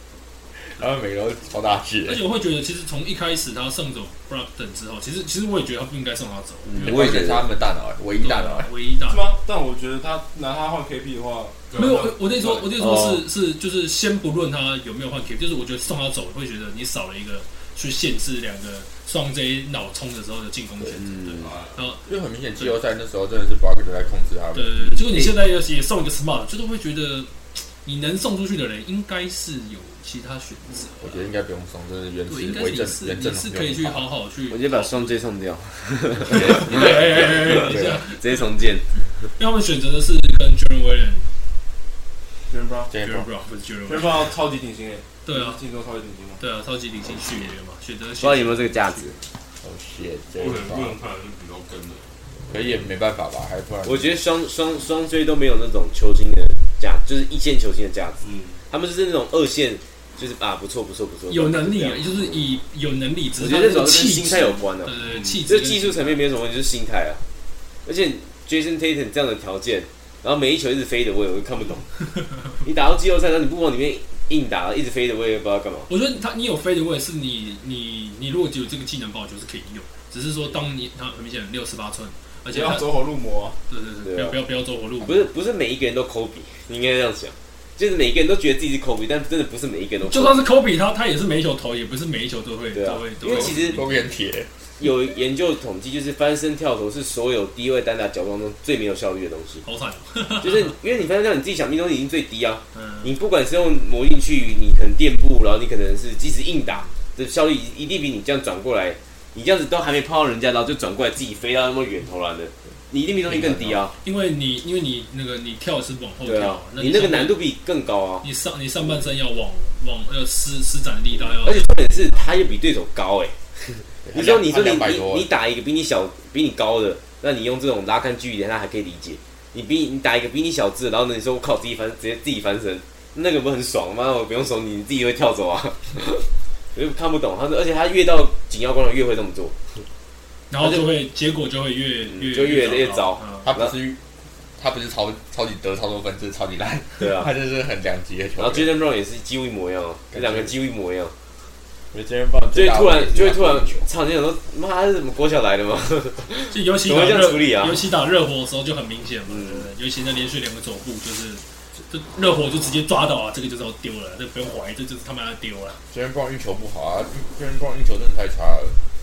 然后每个都超大气而，且我会觉得，其实从一开始他送走 Brockton 之后，其实其实我也觉得他不应该送他走。嗯我也觉得是他们的大脑，唯一大啊脑。啊唯一大是脑。吗？但我觉得他拿他换 KP 的话，对啊没有，我我那时候我那时候哦是是就是先不论他有没有换 K，就是我觉得送他走会觉得你少了一个去限制两个双 J 脑冲的时候的进攻权。嗯，呃因为很明显季后赛那时候真的是 b a r k e r 在控制他对们，对对，结果你现在也也送一个 Smart，就是会觉得嘖你能送出去的人应该是有其他选择。我觉得应该不用送，真的原对，应子该为是正你是原你正是可以去好好去。 我就把双 J 送掉，哎哎哎哎啊哎等一下直接重建。因为他们选择的是跟 Jaren w i l l i a m 别人不知道，这 Jaren Brown 不是 Jaren 别人 Williams。不知道超级顶薪哎，对啊，进攻超级顶薪嘛，对啊，超级理性续约嘛，选择不知道有没有这个价值？哦 shit，这不能不能看是比较跟的，可以也没办法吧，还不然我觉得双双双追都没有那种球星的价，就是一线球星的价值。嗯，他们就是那种二线，就是啊，不错不错不错，有能力，这啊，样就是以有能力，只我是觉他得那这个种跟气心质态有关的、对啊，对对，气质这跟技术层面没有什么问题，就是心态啊。而且 Jason Tatum 这样的条件，然后每一球一直飞的，我也我也看 不懂。你打到季后赛，然后你不往里面硬打，一直飞的，我也不知道干嘛。我觉得他你有飞的位是你你你如果只有这个技能包，就是可以用。只是说，当你他很明显六十八寸，而不且他要走火入魔啊。对对对，不对要啊不要不要走火入魔不。是不是每一个人都抠比，你应该这样想，就是每一个人都觉得自己是抠比，但真的不是每一个人都。就算是科比，他他也是每一球投，也不是每一球都会对啊都会都因为会。，其实公园铁，有研究统计，就是翻身跳投是所有低位单打角攻中最没有效率的东西好惨哦，就是因为你翻身跳你自己想命中率已经最低啊，嗯，你不管是用磨进去，你可能垫步，然后你可能是即使硬打的效率一定比你这样转过来，你这样子都还没抛到人家，然后就转过来自己飞到那么远投篮的，你一定命中率更低啊，因为你因为你那个你跳是往后对跳啊嘛，，你那个上半难度比更高啊，你上你上半身要往往要施施展的力道要而且重点是他又比对手高哎、 你说你说你两百你多你，打一个比你小比你高的，那你用这种拉开距离，他还可以理解。你比你打一个比你小只的，然后呢你说我靠自己翻直接自己翻身，那个不是很爽吗？我不用手你，你自己会跳走啊。 我就看不懂，他说，而且他越到紧要关头越会这么做，然后就会结果就会越嗯越就越越越糟。嗯他不是他不是超超级得超多分，是超级烂，对啊。 他就是很两极的球然后员。 Jaden Brown 也是几乎一模一样哦，这两个几乎一模一样，我觉得今天放就会突然就会突然球，，操！你想说，妈，他是怎么国小来的 吗？就尤其怎么打会这样热处理啊尤其打热火的时候就很明显嘛，嗯对不对？尤其那连续两个走步，就是这热火就直接抓到啊，这个就是要丢了，这不用怀疑，这就是他们要丢啊了。今天放运球不好啊，今天放运球真的太差了。